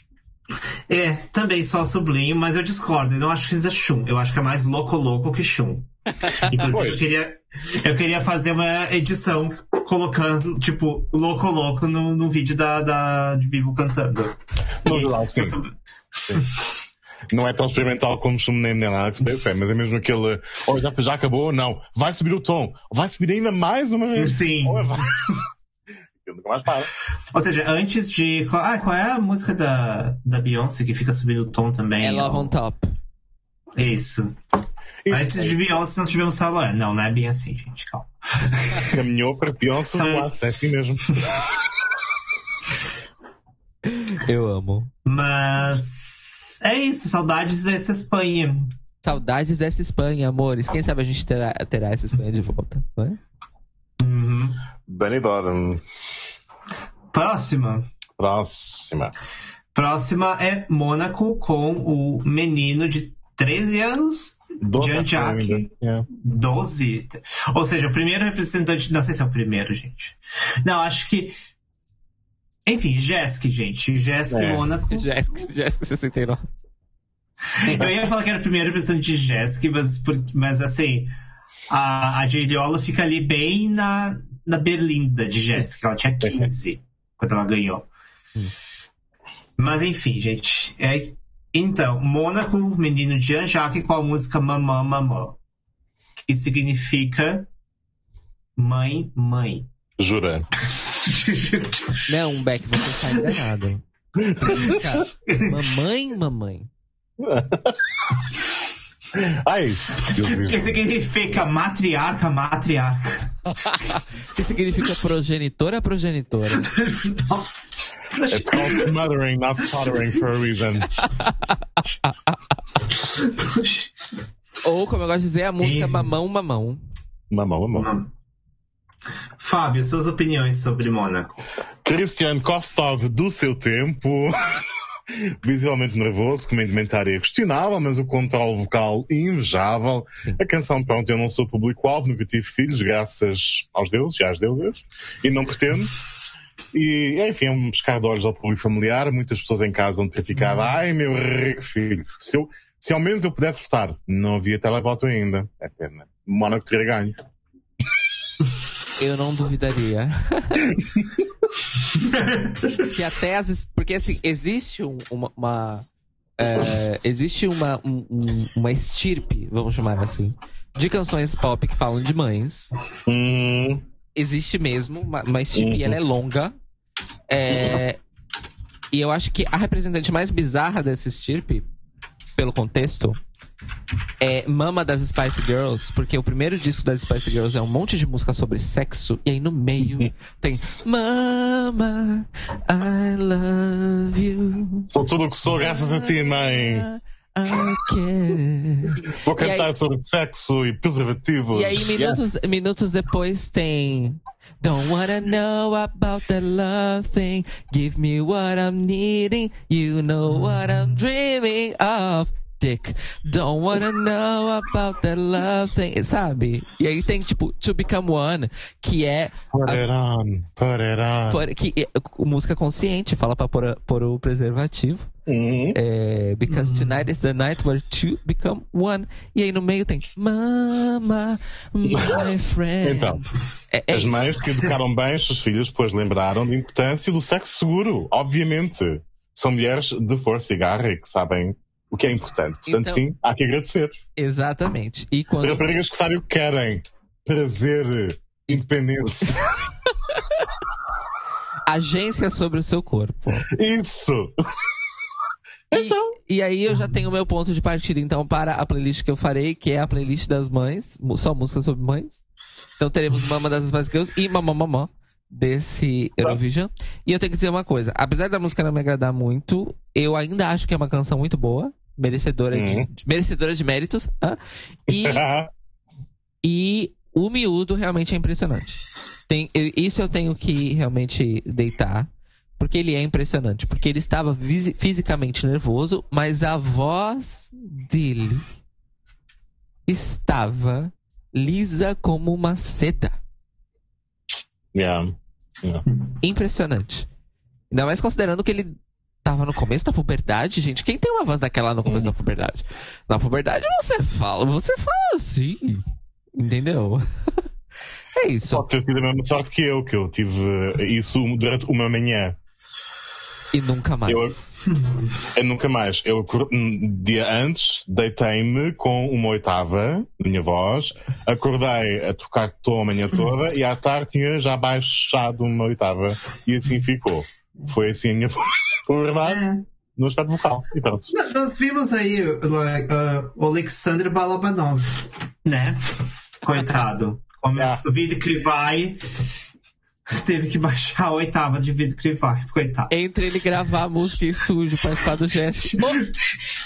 É, também só sublinho, mas eu discordo. Eu não acho que seja Shun. Eu acho que é mais Loco Loco que Shun. Inclusive, eu queria, eu queria fazer uma edição colocando, tipo, Loco Loco no, no vídeo da, da, de Vivo cantando. No E- geral, sim. sub- Não é tão experimental como Shum nem nada que se desse, mas é mesmo aquele. Oh, já, já acabou? Não. Vai subir o tom. Vai subir ainda mais uma vez. Sim. Oh, vai. Eu nunca mais para. Ou seja, antes de. Ah, qual é a música da, da Beyoncé que fica subindo o tom também? É Love on Top. Isso. Antes de Beyoncé, nós tivemos Salomé. Não, não é bem assim, gente. Calma. Caminhou para Beyoncé São- no é assim mesmo. Eu amo. Mas. É isso, saudades dessa Espanha. Saudades dessa Espanha, amores. Quem sabe a gente terá, terá essa Espanha de volta, não é? Uhum. Benidorm. Próxima. Próxima. Próxima é Mônaco com o menino de 13 anos, Doze Jean-Jacques. Yeah. 12. Ou seja, o primeiro representante. Não sei se é o primeiro, gente. Não, acho que. Enfim, Jesk, gente. Jesk É. Mônaco. Jéssica, Jéssica 69. Eu ia falar que era o primeiro representante de Jesk, mas, mas assim. A, a Jairiola fica ali bem na, na berlinda de Jéssica. Ela tinha 15 quando ela ganhou. Mas enfim, gente. É, então, Mônaco, menino de Jean-Jacques com a música Mamã Mamã. Que significa mãe, mãe. Jura? Não, Beck, você está enganado. Mamãe, mamãe. Ai, que significa matriarca, matriarca. Que significa progenitora, progenitora. It's called mothering, not soldering for a reason. Ou, como eu gosto de dizer, a música. Mamão, Mamão. Mamão, mamão. Fábio, suas opiniões sobre Mônaco. Christian Kostov do seu tempo. Visualmente nervoso, com uma indumentária questionável, mas o controle vocal invejável. Sim. A canção, pronto, eu não sou público-alvo, nunca tive filhos, graças aos deuses e às deusas, e não pretendo. E, enfim, é um pescar de olhos ao público familiar. Muitas pessoas em casa vão ter ficado, ai meu rico filho. Se, eu, se ao menos eu pudesse votar, não havia televoto ainda. É pena. Mónaco teria ganho. Eu não duvidaria. Se até as. Porque assim, existe um- uma. uma, é, existe uma, um- um- uma estirpe, vamos chamar assim, de canções pop que falam de mães. Hum, Existe mesmo, uma, uma estirpe, e Uhum. ela é longa. É, e eu acho que a representante mais bizarra dessa estirpe, pelo contexto, é Mama das Spice Girls, porque o primeiro disco das Spice Girls é um monte de música sobre sexo, e aí no meio tem Mama, I love you. sou tudo que sou graças a ti, mãe. Vou E aí- cantar sobre sexo e preservativos. E aí, minutos, minutos depois tem. Don't wanna know about the love thing. Give me what I'm needing. You know what I'm dreaming of. Dick. Don't wanna know about the love thing. Sabe? E aí tem, tipo, To Become One, que é. Put it on, put it on. por- que é música consciente, fala pra pôr, pôr o preservativo. Hum. É, because tonight is the night where two become one. E aí no meio tem Mama, my friend. Então, é, é As isso. mães que educaram bem os seus filhos depois lembraram da importância do sexo seguro, obviamente. São mulheres de força e garra e que sabem o que é importante. Portanto, Então- sim, há que agradecer. Exatamente. E quando. Raparigas que sabem o que querem. Prazer, independência. Agência sobre o seu corpo. Isso! E, e aí eu já tenho o meu ponto de partida, então, para a playlist que eu farei, que é a playlist das mães, só músicas sobre mães. Então teremos Mama das Spice Girls e Mamã Mamã desse Eurovision. E eu tenho que dizer uma coisa, apesar da música não me agradar muito, eu ainda acho que é uma canção muito boa, merecedora, de, Uhum. merecedora de méritos. ah, E E o miúdo realmente é impressionante. Tem, eu- isso eu tenho que realmente deitar. Porque ele é impressionante. Porque ele estava fisicamente nervoso, mas a voz dele estava lisa como uma seda. yeah. Yeah. Impressionante. Ainda mais considerando que ele tava no começo da puberdade, gente. Quem tem uma voz daquela no começo da puberdade? Na puberdade você fala, você fala assim. Entendeu? é isso. Pode ter sido a mesma sorte que eu, que eu tive isso durante uma manhã. E nunca mais. Eu- Eu nunca mais. Eu, dia antes, deitei-me com uma oitava, minha voz, acordei a tocar tom a manhã toda e à tarde tinha já baixado uma oitava e assim ficou. Foi assim a minha puberdade. É. no aspecto vocal. E pronto. Nós vimos aí like, uh, o Alexander Balabanov, né? Coitado. Começou o vídeo que vai. Teve que baixar a oitava de vídeo que vai, coitado. Entre ele gravar a música em estúdio, participar do gesto.